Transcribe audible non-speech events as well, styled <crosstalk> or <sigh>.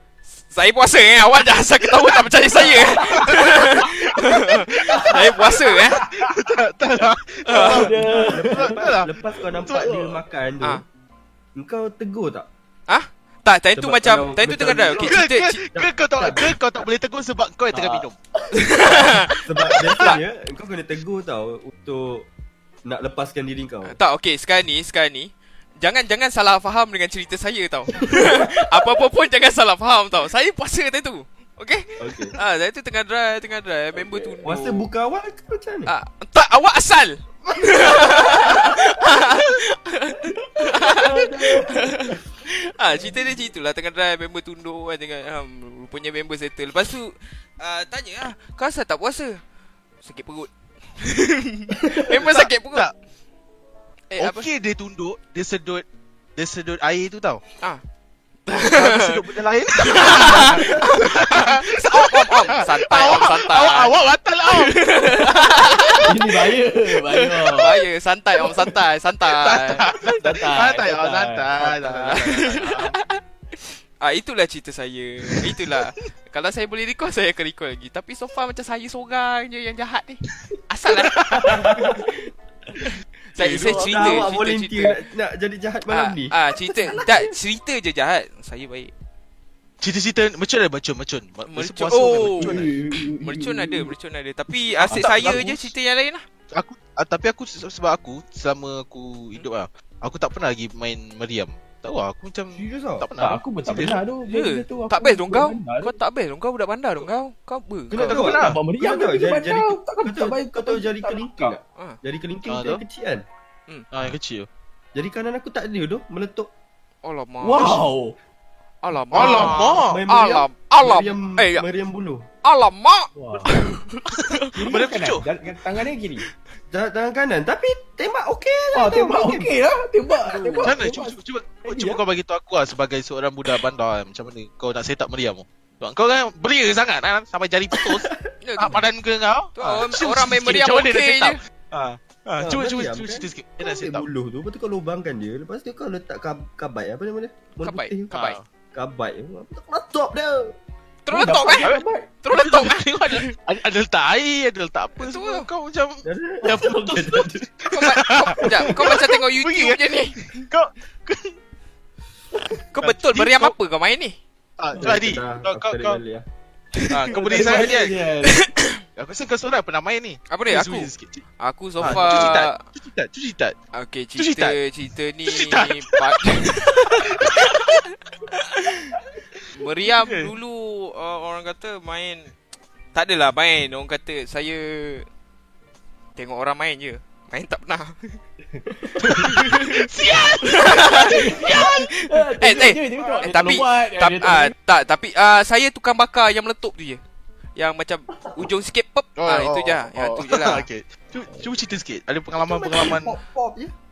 Saya puasa eh Awak dah asal ketawa tak percaya saya <laughs> Saya puasa eh tak tak lah Ah. Kau dia tak lah Lepas kau nampak Betul. dia makan tu Ah. Kau tegur tak? Ah? Tak, time tu Sebab macam kalau Time tu betul- tengah drive Okay, ke cerita, ke, cerita ke kau tak ke kau tak boleh tegur sebab kau yang tengah Ah. minum Sebab <laughs> biasanya kau kena tegur tau Untuk nak lepaskan diri kau Ah, Tak, okay, sekarang ni Sekarang ni Jangan jangan salah faham dengan cerita saya tau <laughs> Apa-apa pun jangan salah faham tau Saya puasa time tu Okay Okay Ah, time tu tengah drive Tengah drive Member tu Masa buka awal ke macam mana? Ah, tak awak asal. ah, cerita dia cerita lah Tengah drive member tunduk kan Tengah um, Rupanya member settle Lepas tu uh, Tanya lah Kau asal tak puasa? Sakit <laughs> perut Member Tak, sakit perut tak. Eh apa? okey dia tunduk dia sedut dia sedut air tu tau Ah. Kalau dia sedut benda lain Om, om, om Santai om, santai awak awak batal lah awak. Ini bahaya Bahaya Bahaya Ah, ya, Santai om, santai Santai santai awak santai. santai santai, santai. Ah itulah cerita saya. Itulah. Kalau saya boleh recall saya akan recall lagi. Tapi so far macam saya seorang je yang jahat ni. Asal lah. saya saya Awak- cerita awak cerita volunteer cerita. nak, nak jadi jahat malam Ah, ni ah cerita tak cerita je jahat. Saya baik. cerita-cerita macam mana macam macam Mercun. puasa Oh. mercun lah. Mercun ada, mercun ada. Tapi asyik tak saya bagus. je cerita yang lain lah. aku ah, tapi aku se- sebab aku selama aku hidup lah aku tak pernah lagi main meriam tahu lah aku macam Serius tau? tak pernah Tak aku pun tak Serius. pernah tu Ya. Benda tu Tak aku best dong tak kau. pernah Kau tak best dong kau budak bandar dong kau. Kau apa? tak Kau lah. tahu pernah. tak? Abang meriam Kau tahu tapi dia jari- bandar. Tak, jari- Kau kau tahu- tak baik, kau kau tahu tak- jari tak kelingking tak? Ah. Jari kelingking Ah, saya tahu. kecil kan? ah yang kecil Jari kanan aku tak ada tu Meletup Alamak. Wow Alamak. alamak Main Alam. meriam- Alam. Meriam, Eh, ya. meriam bulu alamak. Wah. Boleh Kanan, pucuk. jal- jal- kan, Tangan dia kiri Jalan tangan kanan Tapi tembak okey Wah tembak okey lah Tembak tembak, macam mana tembak. cuba cuba cuba, Jadi, cuba eh. kau bagi tahu aku lah sebagai seorang budak bandar kan, macam mana kau nak set up meriam tu sebab kau kan beria sangat kan sampai jari putus Ya, ah, tu- padan ke kau tu Ah, orang- cuba Orang sikit, main meriam macam mana nak okey set je. up? ah ah, Ah, cuba cuba meriam cuba kan? cerita sikit dia Kau nak set ambil up buluh tu Lepas tu kau lubangkan dia Lepas tu kau letak kab- kabai Apa nama dia? Warna Kabai. putih tu. Kabai. Ah. Kabai Lepas tu kau letup dia Terus letak eh. Dapat. Terus letak eh. Tengok ada, ada- ada letak air, ada letak apa Betul. semua Kau macam Ya, Jadi <laughs> Dah putus tu Kau, ma- kau, sekejap, kau macam tengok YouTube Pergi, kan? je ni Kau Kau betul Jadi meriam kau- apa kau main ni? Ah, tu Adi. Kau kau kau ah, kau boleh Dapat sangat kan. dia. <coughs> Aku rasa kau seorang pernah main ni. Apa dia? Cuba Aku sikit. Aku so Ah, cuci tak? far Cuci tak? Cuci tak? Okay Tu cerita. cerita Cerita ni Tu cerita. <laughs> part- Meriam Okay. dulu uh, Orang kata main Tak adalah main Orang kata saya Tengok orang main je Main tak pernah Eh, eh. Dia- dia- Ah. dia- dia Eh, tak tapi- lewat, dia- Tap, dia tak ah, tak tapi ah, saya tukang bakar yang meletup tu je. Yang macam ujung sikit pop. Oh, ah itu je. ya tu je <laughs> lah. Okey. Cuba, cuba cerita sikit. Ada pengalaman-pengalaman Pop pop je